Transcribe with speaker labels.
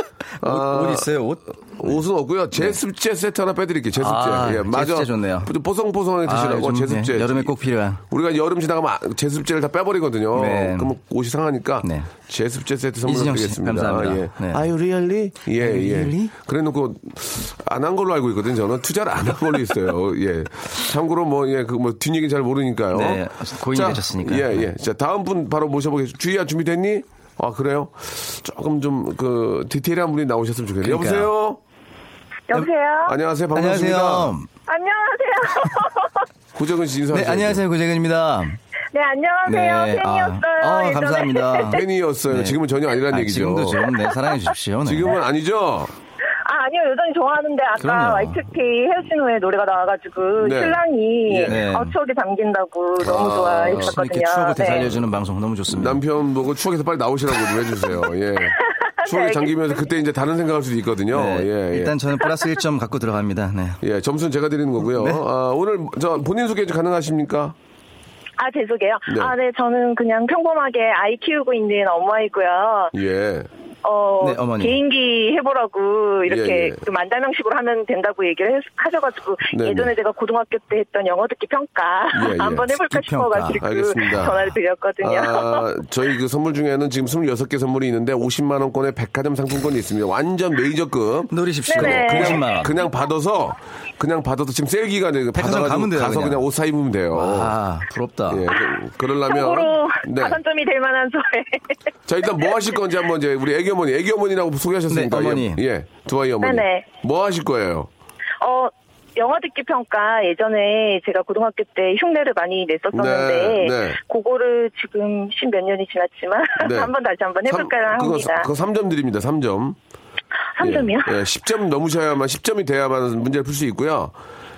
Speaker 1: 옷,
Speaker 2: 아.
Speaker 1: 옷 있어요, 옷?
Speaker 2: 옷은 없고요. 제습제 세트 하나 빼드릴게요. 제습제.
Speaker 1: 아,
Speaker 2: 예, 맞아.
Speaker 1: 제습제 좋네요.
Speaker 2: 좀 보송보송하게 드시라고
Speaker 1: 요즘,
Speaker 2: 제습제.
Speaker 1: 네, 여름에 꼭 필요한.
Speaker 2: 우리가 여름 지나가면 아- 제습제를 다 빼버리거든요.
Speaker 1: 네.
Speaker 2: 그러면 옷이 상하니까
Speaker 1: 네.
Speaker 2: 제습제 세트 선물
Speaker 1: 이진영 씨,
Speaker 2: 드리겠습니다.
Speaker 1: 감사합니다.
Speaker 2: 예.
Speaker 1: 네.
Speaker 2: Are you really? 예,
Speaker 1: Are you
Speaker 2: 예.
Speaker 1: really?
Speaker 2: 그래 놓고 안 한 걸로 알고 있거든요. 저는 투자를 안 한 걸로 있어요. 예. 참고로 뭐, 예, 그 뭐 뒷얘기 잘 모르니까요.
Speaker 1: 네, 고인이 되셨으니까요. 네.
Speaker 2: 예, 예. 자, 다음 분 바로 모셔보겠습니다. 주희야, 준비됐니? 아, 그래요? 조금 좀, 그, 디테일한 분이 나오셨으면 좋겠네요.
Speaker 1: 그러니까요.
Speaker 2: 여보세요?
Speaker 3: 여보세요?
Speaker 1: 아,
Speaker 2: 안녕하세요. 반갑습니다.
Speaker 1: 안녕하세요.
Speaker 3: 안녕하세요.
Speaker 2: 고정은 씨
Speaker 1: 네,
Speaker 2: 인사하세요.
Speaker 1: 안녕하세요, 고재근입니다.
Speaker 3: 네, 안녕하세요. 팬이었어요.
Speaker 1: 아, 어,
Speaker 3: 예전에.
Speaker 1: 감사합니다.
Speaker 2: 팬이었어요.
Speaker 1: 네.
Speaker 2: 지금은 전혀 아니라는
Speaker 1: 아,
Speaker 2: 얘기죠.
Speaker 1: 지금도 좀, 네, 사랑해 주십시오. 네.
Speaker 2: 지금은 아니죠?
Speaker 3: 아, 아니요. 여전히 좋아하는데 아까
Speaker 1: 그럼요.
Speaker 3: YTP 헤어진 후에 노래가 나와가지고
Speaker 2: 네.
Speaker 3: 신랑이
Speaker 1: 네.
Speaker 3: 어, 추억에 담긴다고 너무
Speaker 1: 역시
Speaker 3: 좋아했었거든요. 네.
Speaker 1: 이렇게 추억을 되살려주는 방송 너무 좋습니다.
Speaker 2: 남편 보고 추억에서 빨리 나오시라고 좀 해주세요. 예. 추억에
Speaker 3: 네,
Speaker 2: 잠기면서 그때 이제 다른 생각할 수도 있거든요.
Speaker 1: 네,
Speaker 2: 예, 예.
Speaker 1: 일단 저는 플러스 1점 갖고 들어갑니다. 네.
Speaker 2: 예, 점수는 제가 드리는 거고요. 아, 오늘 저 본인 소개 가능하십니까?
Speaker 3: 아, 죄송해요.
Speaker 2: 네.
Speaker 3: 아, 네. 저는 그냥 평범하게 아이 키우고 있는 엄마이고요.
Speaker 2: 예.
Speaker 3: 어,
Speaker 1: 네, 어머니.
Speaker 3: 개인기 해보라고
Speaker 2: 예,
Speaker 3: 이렇게
Speaker 2: 예.
Speaker 3: 좀 만담형식으로 하면 된다고 얘기를 했- 하셔가지고
Speaker 2: 네,
Speaker 3: 예전에
Speaker 2: 네.
Speaker 3: 제가 고등학교 때 했던 영어 듣기 평가
Speaker 2: 예, 예.
Speaker 3: 한번 해볼까
Speaker 1: 듣기 평가.
Speaker 3: 싶어가지고
Speaker 2: 알겠습니다.
Speaker 3: 전화를 드렸거든요.
Speaker 2: 아, 저희 그 선물 중에는 지금 26개 선물이 있는데 50만 원권의 백화점 상품권이 있습니다. 완전 메이저급.
Speaker 1: 노리십시오.
Speaker 3: 네네.
Speaker 2: 그냥,
Speaker 1: 90만 원.
Speaker 2: 그냥 받아서 그냥 받아서 지금 세일 기간에
Speaker 1: 백화점
Speaker 2: 받아가지고
Speaker 1: 가면 돼요,
Speaker 2: 가서
Speaker 1: 그냥.
Speaker 2: 그냥 옷 사 입으면 돼요.
Speaker 1: 아, 부럽다.
Speaker 2: 어. 예, 그, 러려면 네.
Speaker 3: 참고로 가산점이 될 만한 저의
Speaker 2: 자 일단 뭐 하실 건지 한번 이제 우리 애기 어머니 애기 어머니라고 소개하셨으니까
Speaker 1: 네, 어머니.
Speaker 2: 예, 예 두아이 어머니
Speaker 3: 네네.
Speaker 2: 뭐 하실 거예요?
Speaker 3: 어, 영어 듣기 평가 예전에 제가 고등학교 때 흉내를 많이
Speaker 2: 네,
Speaker 3: 냈었었는데
Speaker 2: 네.
Speaker 3: 그거를 지금 십 몇 년이 지났지만
Speaker 2: 네.
Speaker 3: 한번 다시 한번 해볼까
Speaker 2: 삼- 그거,
Speaker 3: 합니다.
Speaker 2: 그거 3점 드립니다 3점
Speaker 3: 삼 3점이요?
Speaker 2: 예, 예, 10점 넘으셔야만 10점이 돼야만 문제를 풀 수 있고요